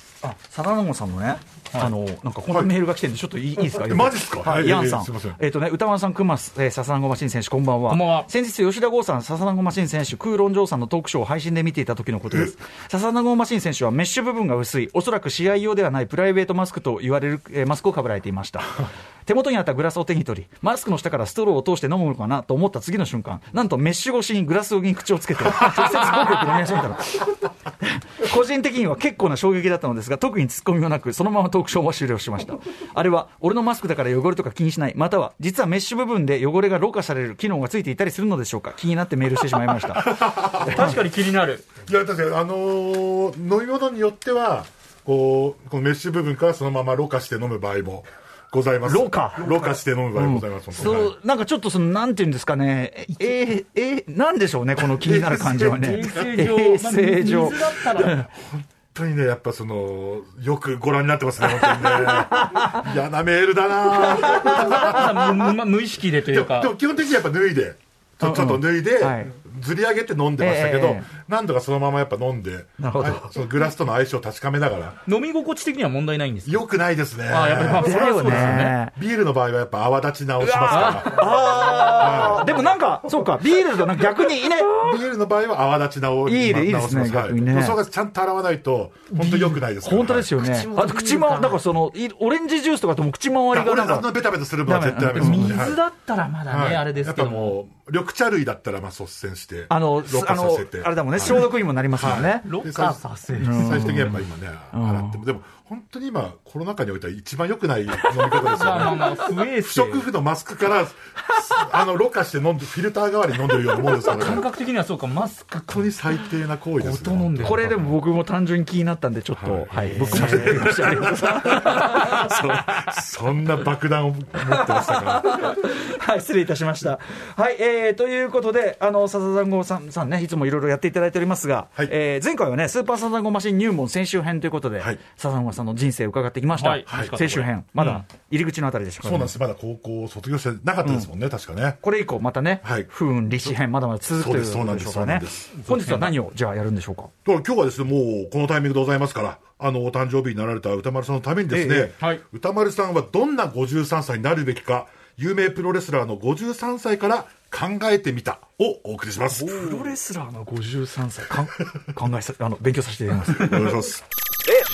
あ、サダンゴさんのね、あの、なんかこんなメールが来てるんで、ちょっといいいいですかえマジっすかはい、ええヤンさんすいません。えっとね、歌丸さん、熊す、えー、笹団子マシン選手、こんばんは。こんばんは先日、吉田剛さん、笹団子マシン選手、空論城さんのトークショーを配信で見ていた時のことです。笹団子マシン選手はメッシュ部分が薄い、おそらく試合用ではないプライベートマスクと言われる、えーマスクをかぶられていました。手元にあったグラスを手に取り、マスクの下からストローを通して飲むのかなと思った次の瞬間、なんとメッシュ越しにグラスに口をつけて、直接ゴクゴク飲み始めたの。個人的には結構な衝撃だったのですが特にツッコミもなくそのままトークショーは終了しましたあれは俺のマスクだから汚れとか気にしないまたは実はメッシュ部分で汚れがろ過される機能がついていたりするのでしょうか気になってメールしてしまいました確かに気になるいや、確かに、あのー飲み物によっては、こう、このメッシュ部分からそのままろ過して飲む場合もございます。ろ過ろ過して飲む場合もございます。本当そにうなんかちょっとそのなんていうんですかねええええなんでしょうねこの気になる感じはね衛生上だったら本当にね、やっぱその、よくご覧になってますね、本当にね。嫌なメールだなぁまあ無無意識でといでうもでもか、基本的にやっぱ脱いで、ちょちょっと脱いではい、ずり上げて飲んでましたけど、ええ何度かそのままやっぱ飲んで、なるほどあそのグラスとの相性を確かめながら、飲み心地的には問題ないんですよ。よくないですね。ああやっぱりまあだよねビールの場合はやっぱ泡立ち直しますかあーでもなんかそうかビールだとなんか逆にねら。ビールの場合は泡立ち直いいね直いいですね直します逆にねはい、そうがちゃんと洗わないと、本当に良くないですから本当ですよねあと口まだからそのいオレンジジュースとかとも口周はいりだがからなん俺らあんかなベタベタする分は絶対ダメですダメもんねはい水だったらまだね、はいあれですけども。やっぱもう緑茶類だったらまあ率先してあの、ろあ過さのせて、あれだもんね、はい消毒にもなりますもんね。ろで過させる最終的にやっぱ今ね洗ってもでも本当に今コロナ禍においては一番良くない飲み方ですまあまよあねまあ、不衛不生。織布のマスクからすあのろ過して飲んでフィルター代わりに飲んでるようなもんですからね感本覚的にはそうか、マスク当に最低な行為ですごと飲んでこれでも僕も単純に気になったんで、ちょっと、はい、僕もやってみました。ありがとうございますそそんな爆弾を持ってましたからはい、失礼いたしました。はい、えー、ということで、あの、笹団子さんさんね、いつもいろいろやっていただいておりますが、はいえー前回はね、スーパーサザンゴマシン入門先週編ということで、はい笹団子さんの人生を伺ってきました。はいはい先週編、まだ入り口のあたりでしょそうなんですまだ高校を卒業してなかったですもんね、確かねこれ以降、またね、はい不運、立志編、まだまだ続くということでしょうそうかなんねですそうなん。本日は何を、じゃあやるんでしょうか。だから今日はですね、もうこのタイミングでございますから、あの、お誕生日になられた歌丸さんのためにですね、ええはい歌丸さんはどんな53歳になるべきか、有名プロレスラーの53歳から考えてみたをお送りします。おプロレスラーの53歳、かん考えさ、あの、勉強させていただきます。願いします。